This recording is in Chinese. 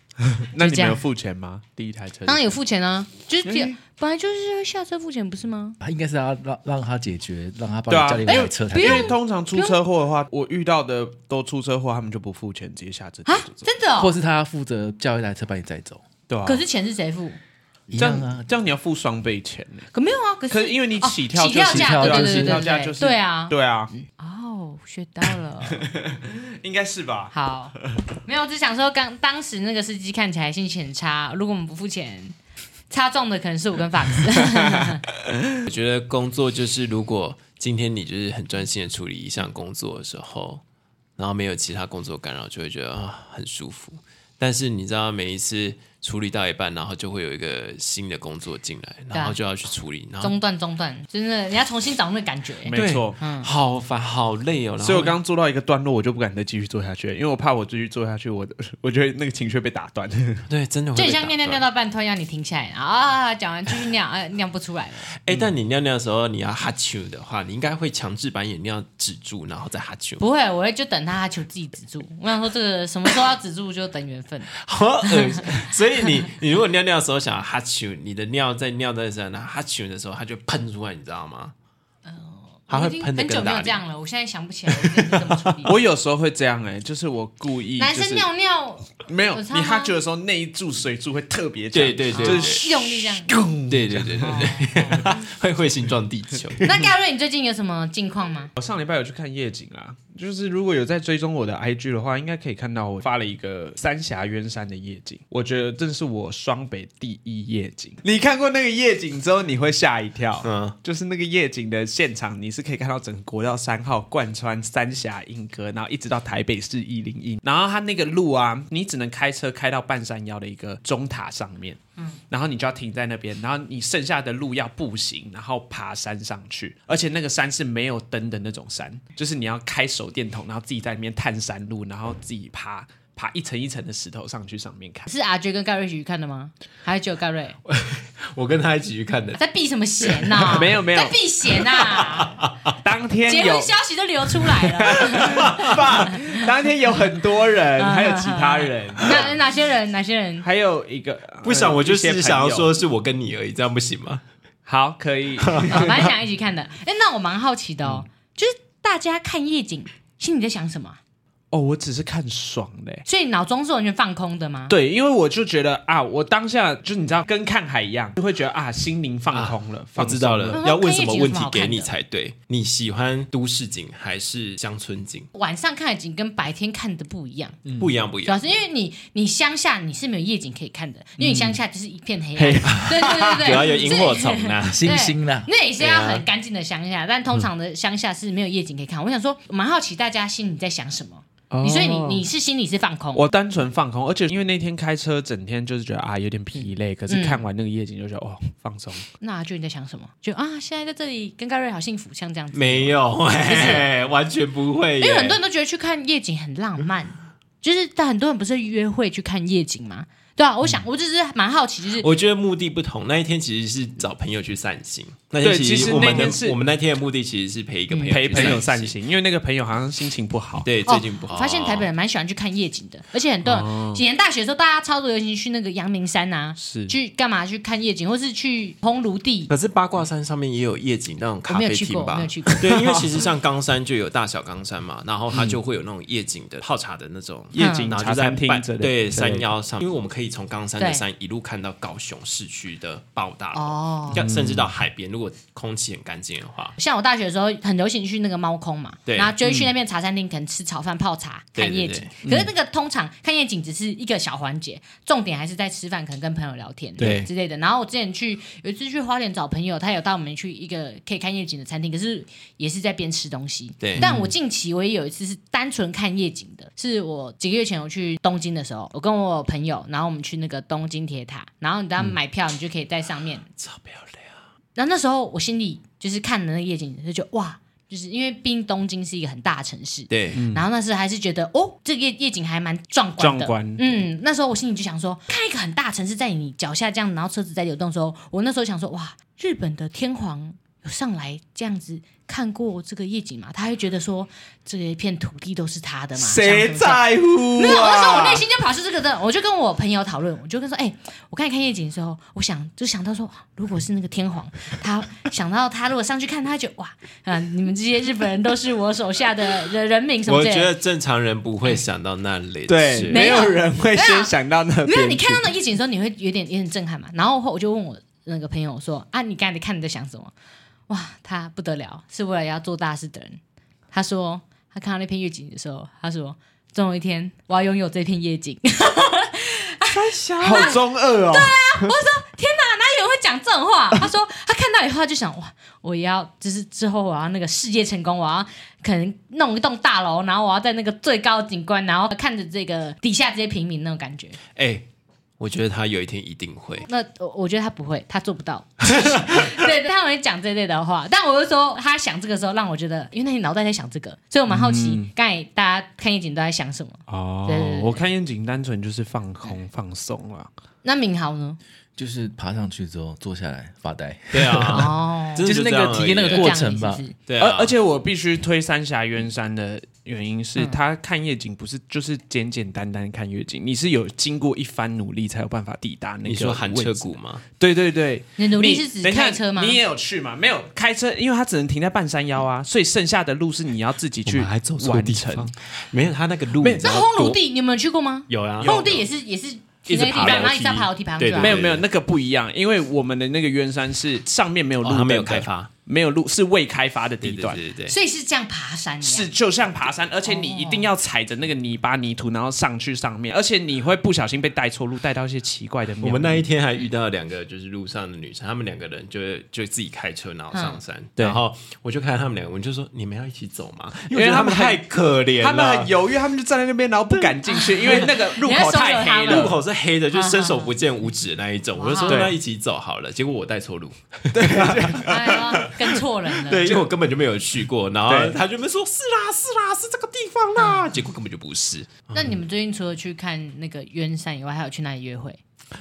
那就你这们样有付钱吗？第一台车子当然有付钱啊，就是第本来就是要下车付钱不是吗？他应该是要让让他解决，让他帮对啊你叫另外一台车才哎对。因不为用通常出车祸的话，我遇到的都出车祸，他们就不付钱，直接下车啊就，走，真的或哦。是他负责叫一台车把你载走，对啊。可是钱是谁付？一这样啊样。这样你要付双倍钱呢。可没有啊，可可是是因为你哦起跳起跳就啊价，对是对起对跳对价对，就是对啊，对啊，哦，学到了，应该是 吧？好，没有，我只想说刚当时那个司机看起来心情很差，如果我们不付钱，擦撞的可能是我跟 Fox， 我觉得工作就是，如果今天你就是很专心的处理一项工作的时候，然后没有其他工作干扰，就会觉得啊很舒服。但是你知道，每一次处理到一半，然后就会有一个新的工作进来，啊然后就要去处理，然后哎中断中断，真的你要重新找那个感觉，没错。好烦好累哦。然后所以我刚刚做到一个段落，我就不敢再继续做下去了，因为我怕我继续做下去，我 我觉得那个情绪会被打断。对真的会就很被像打尿尿尿断到半，突然让你停下来啊，讲完继续尿，啊，尿不出来了。哎、但你尿尿的时候，你要哈啾的话，你应该会强制把眼尿止住，然后再哈啾。不会，我会就等他求自己止住。我想说，这个什么时候要止住就等缘分。好恶心！ 所以你你如果尿尿的时候想要哈啾，你的尿在尿在身上，然后哈啾的时候，它就喷出来，你知道吗？它哦我会已经喷的很久更没大有力这。样了，我现在想不起来我自己怎么处 理。 我有时候会这样哎、就是我故意、就是，男生尿尿没有有差吗你哈啾的时候，那一注水柱会特别强对对对，就对是用力这样，对对对对对， 会彗星撞地球。 那盖瑞，你最近有什么近况吗？我上礼拜有去看夜景啦，就是如果有在追踪我的 IG 的话，应该可以看到我发了一个三峡渊山的夜景，我觉得这是我双北第一夜景。你看过那个夜景之后，你会吓一跳，嗯，就是那个夜景的现场，你是可以看到整个国道三号贯穿三峡莺歌，然后一直到台北市一零一，然后它那个路啊，你只能开车开到半山腰的一个钟塔上面。然后你就要停在那边，然后你剩下的路要步行，然后爬山上去，而且那个山是没有灯的那种山，就是你要开手电筒，然后自己在里面探山路，然后自己爬爬一层一层的石头上去上面看。是阿杰跟盖瑞一起去看的吗？还是只有盖瑞？ 我跟他一起去看的，在避什么嫌呐、没有没有在避嫌呐、 当天结有婚消息都流出来了。爸，当天有很多人，还有其他人，哪哪些人？哪些人？还有一个呃不想我就一些是朋友想要说是我跟你而已，这样不行吗？好可 以。我蛮哦想一起看的。哎，那我蛮好奇的哦，就是大家看夜景，心里在想什么啊？哦，我只是看爽嘞、所以脑中是完全放空的吗？对，因为我就觉得啊，我当下就你知道，跟看海一样，就会觉得啊，心灵放空了，啊我放知松道了。嗯了，要问什么问题给你才对。你喜欢都市景还是乡村景？晚上看的景跟白天看的不一样，不一样，不一主要样。是因为你你乡下你是没有夜景可以看的，因为你乡下就是一片黑暗，对对对对，主要有萤火虫所以 呐、啊，星星啦，那也是要很干净的乡下，但通常的乡下是没有夜景可以看。我想说，蛮好奇大家心里在想什么。哦你所以你你是心里是放空，我单纯放空，而且因为那天开车整天就是觉得啊有点疲累，可是看完那个夜景就觉得、哦放松。那就你在想什么？就啊，现在在这里跟盖瑞好幸福，像这样子。没有，哎，完全不会耶。因为很多人都觉得去看夜景很浪漫，就是但很多人不是约会去看夜景吗？对啊，我想我只是蛮好奇， 就是嗯我觉得目的不同。那一天其实是找朋友去散 心，那天对其其实我们那天的是嗯我们那天的目的其实是陪一个朋友 陪去朋友散散。心，因为那个朋友好像心情不好。对，最近不好，哦哦发现台北人蛮喜欢去看夜景的，而且很多人、以前大学的时候，大家超多流行去那个阳明山啊，是去干嘛去看夜景，或是去烘炉地。可是八卦山上面也有夜景那种我咖没有啡去过，厅我没吧有？去过。对，因为其 实像冈山就有大小冈山嘛，然后它就会有那种夜景的泡茶的那种嗯夜景然后茶就在餐厅半之类的对之类的山腰上，因为我们可以从冈山的对山一路看到高雄市区的爆大楼，哦，要甚至到海边，如果空气很干净的话，像我大学的时候很流行去那个猫空嘛，对嗯然后就会去那边茶餐厅，可能吃炒饭、泡茶、对看夜景。可是那个通常看夜景只是一个小环节，重点还是在吃饭，可能跟朋友聊天对之类的。然后我之前去有一次去花莲找朋友，他有带我们去一个可以看夜景的餐厅，可是也是在边吃东西。对但我近期我也有一次是单纯看夜景的，是我几个月前我去东京的时候，我跟我朋友，然后我们去那个东京铁塔，然后你只要买票，你就可以在上面 超漂亮。然后那时候我心里就是看了那个夜景，就觉得哇，就是因为毕竟东京是一个很大的城市，对，然后那时候还是觉得哦，这个夜夜景还蛮壮观的。嗯壮观嗯，那时候我心里就想说，看一个很大的城市在你脚下这样，然后车子在流动的时候，我那时候想说，哇，日本的天皇有上来这样子看过这个夜景吗？他会觉得说这一片土地都是他的吗？谁像什么这样在乎、啊？没有，那时候我内心就跑出这个的，我就跟我朋友讨论，我就跟他说，哎、我看一看夜景的时候，我想就想到说，啊如果是那个天皇，他想到他如果上去看，他就哇，啊、你们这些日本人都是我手下的人人民什么我之类觉的。得正常人不会想到那里去，对，没没有有人会先想到那边去。没有，你看到那夜景的时候，你会有点有点震撼嘛。然后后我就问我那个朋友说，啊，你刚才看你在想什么？哇，他不得了，是为了要做大事的人。他说，他看到那片夜景的时候，他说，总有一天我要拥有这片夜景。好中二哦，有人会讲这种话。他说他看到以后他就想哇，我也要就是之后我要那个事业成功，我要可能弄一栋大楼，然后我要在那个最高景观，然后看着这个底下这些平民那种感觉。哎、我觉得他有一天一定会。那我我觉得他不会，他做不到。 对，他会讲这类的话，但我就说他想这个时候让我觉得，因为你脑袋在想这个，所以我蛮好奇，刚、才大家看夜景都在想什么？哦对对对我看夜景单纯就是放空放松啊。那敏豪呢？就是爬上去之后坐下来 发呆，对 啊，哦，真的就是那这样个而体验那已个就过这样程你是吧不是对而啊，而且我必须推三峡渊山的原因是，他看夜景不是就是简简单单看夜景，你是有经过一番努力才有办法抵达那个你说寒位彻置谷？吗？对对对，你的努力是指等一下开车吗？你也有去吗？没有开车，因为它只能停在半山腰啊，所以剩下的路是你要自己去我们还走错完地成方。没有，他那个路没有你知那道烘炉多地你有没有去过吗？有啊，烘炉地也是也是一直停在爬地板，楼然后一梯直在爬楼梯爬上对去对啊。没有没有，那个不一样，因为我们的那个渊山是上面没有路哦灯它的、没有开发，没有路是未开发的地对对段，对对对，所以是这样爬山一样，是就像爬山，而且你一定要踩着那个泥巴泥土，然后上去上面，而且你会不小心被带错路，带到一些奇怪的庙宇。我们那一天还遇到两个就是路上的女生，她们两个人就就自己开车然后上山，对嗯然后我就看到她们两个，我就说你们要一起走吗？因因为为她她们们很太可怜了，他们很犹豫，他们就站在那边，然后不敢进去，因为那个入口你在收太黑留他了们路。口是黑的，就伸手不见五指的那一种，我就说哇那一起走好了。结果我带错路，哎呀，跟错人了。 对，因为我根本就没有去过。然后对他就们说是啦是啦是这个地方啦，结果根本就不是。那你们最近除了去看那个渊山以外，还有去哪里约会？